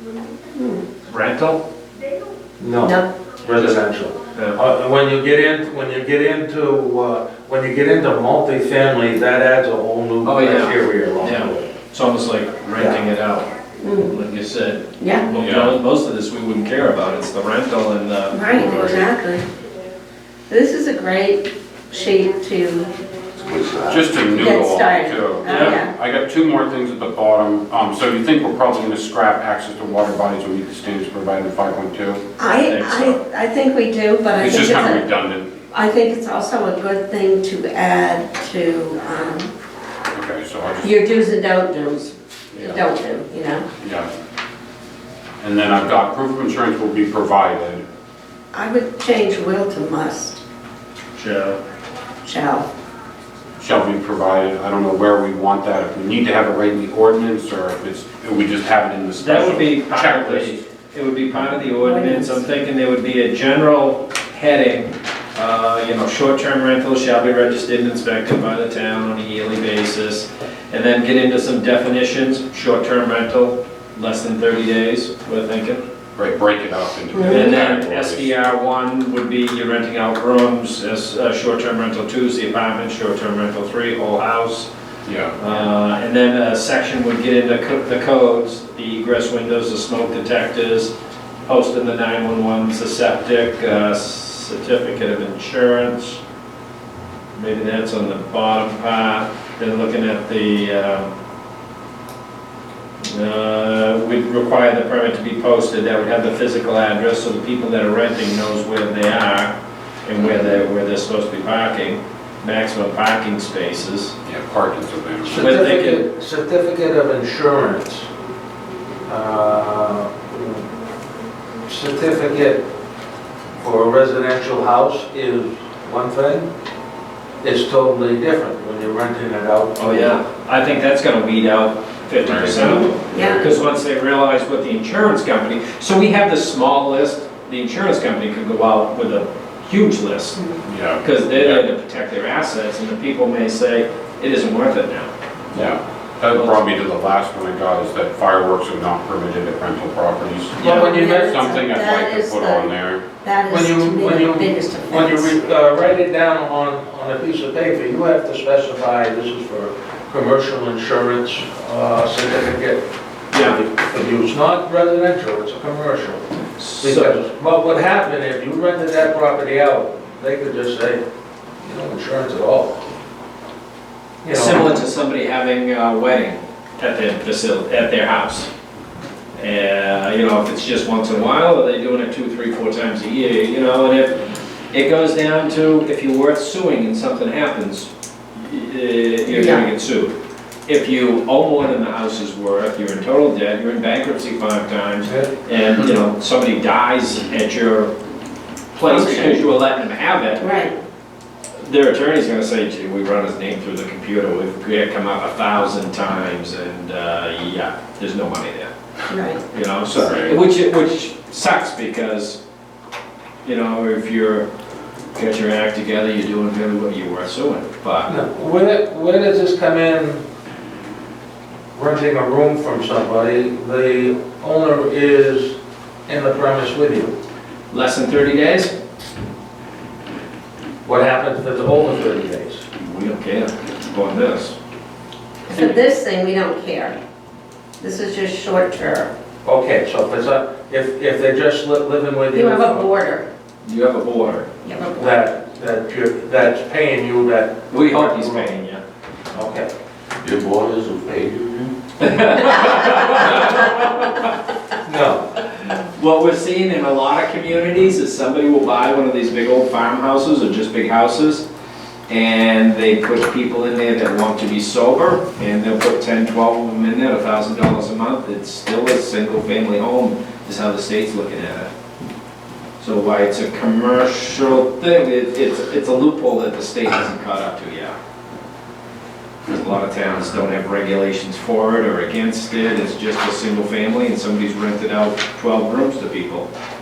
Rental? no, No, residential. Yeah. Uh, When you get in, when you get into, uh, when you get into multifamily, that adds a whole new Oh, yeah. criteria on Yeah. to it. It's almost like renting it out, Mm, like you said. yeah, Well, mo- Most of this we wouldn't care about, it's the rental and the. right, exactly. This is a great sheet to, Just to Get noodle on started. too. Oh, yeah. I got two more things at the bottom. Um, so you think we're probably gonna scrap access to water bodies will meet the standards provided in five point two? I, Think so. I, I think we do, but I It's think it's, just kind of a- redundant. I think it's also a good thing to add to, um, Okay, so I just, your do's and don't do's, yeah, don't do, you know? yeah. And then I've got proof of insurance will be provided. I would change will to must, Sure. shall. shall be provided. I don't know where we want that, if we need to have it right in the ordinance, or if it's, if we just have it in the That special would be part of checklist. the, it would be part of the ordinance, I'm thinking there would be a general heading, uh, you know, short-term rentals shall be registered and inspected by the town on a yearly basis, and then get into some definitions, short-term rental, less than 30 days, we're thinking. Right, break it up into. And then categories. SDR one would be you're renting out rooms, as uh, short-term rental two is the apartment, short-term rental three, whole house. Yeah, Uh, And then a section would get into co- the codes, the egress windows, the smoke detectors, posting the 911, the septic, uh, certificate of insurance. Maybe that's on the bottom part, then looking at the, um, uh, we'd require the permit to be posted, that would have the physical address, so the people that are renting knows where they are and where they're, where they're supposed to be parking, maximum parking spaces. yeah, parking's available. But they can- Certificate, certificate of insurance. Uh, Certificate for a residential house is one thing, it's totally different when you're renting it out. Oh, yeah, I think that's gonna weed out fifty percent of them. Yeah. Because once they realize what the insurance company, so we have this small list, the insurance company could go out with a huge list, Yeah, because they're there to protect their assets, and the people may say, it isn't worth it now. yeah. That brought me to the last one I got, is that fireworks are not permitted at rental properties. But when you Yeah. rent, Something I'd That like to is put the- on there. That is When you- to me when the you- biggest When you offense. re- uh, write it down on, on a piece of paper, you have to specify this is for commercial insurance uh, certificate of use, not residential, it's a commercial. So, Because what would happen if you rented that property out, they could just say, you know, insurance at all. You know, similar to somebody having a wedding at their facility, at their house. And, you know, if it's just once in a while, or they're doing it two, three, four times a year, you know, and if, it goes down to, if you're worth suing and something happens, y- uh, you're gonna get sued. If you owe more than the house is worth, you're in total debt, you're in bankruptcy five times, Yeah. and, you know, somebody dies at your place because you were letting them have it, Right, their attorney's gonna say, gee, we run his name through the computer, we've, we had come up a thousand times, and, uh, yeah, there's no money there, right. you know, so, Right. which, which sucks, because, you know, if you're, get your act together, you're doing really what you were suing, but, Now, Where, where does this come in, renting a room from somebody, the owner is in the premise with you? less than thirty days, What happens if it's over 30 days? we don't care, on this. For this thing, we don't care. This is just short term. Okay, so if it's a, if, if they're just li- living with you. You have a for- border. You have a border, You have a border. That, that you, that's paying you that, we hope he's paying you. okay. Your borders are paved? No, What we're seeing in a lot of communities is somebody will buy one of these big old farmhouses or just big houses, and they put people in there that want to be sober, and they'll put 10, 12 of them in there, $1,000 a month. It's still a single-family home, is how the state's looking at it. So why it's a commercial thing, it- it's, it's a loophole that the state hasn't caught up to yet. 'Cause a lot of towns don't have regulations for it or against it, it's just a single family, and somebody's rented out 12 rooms to people.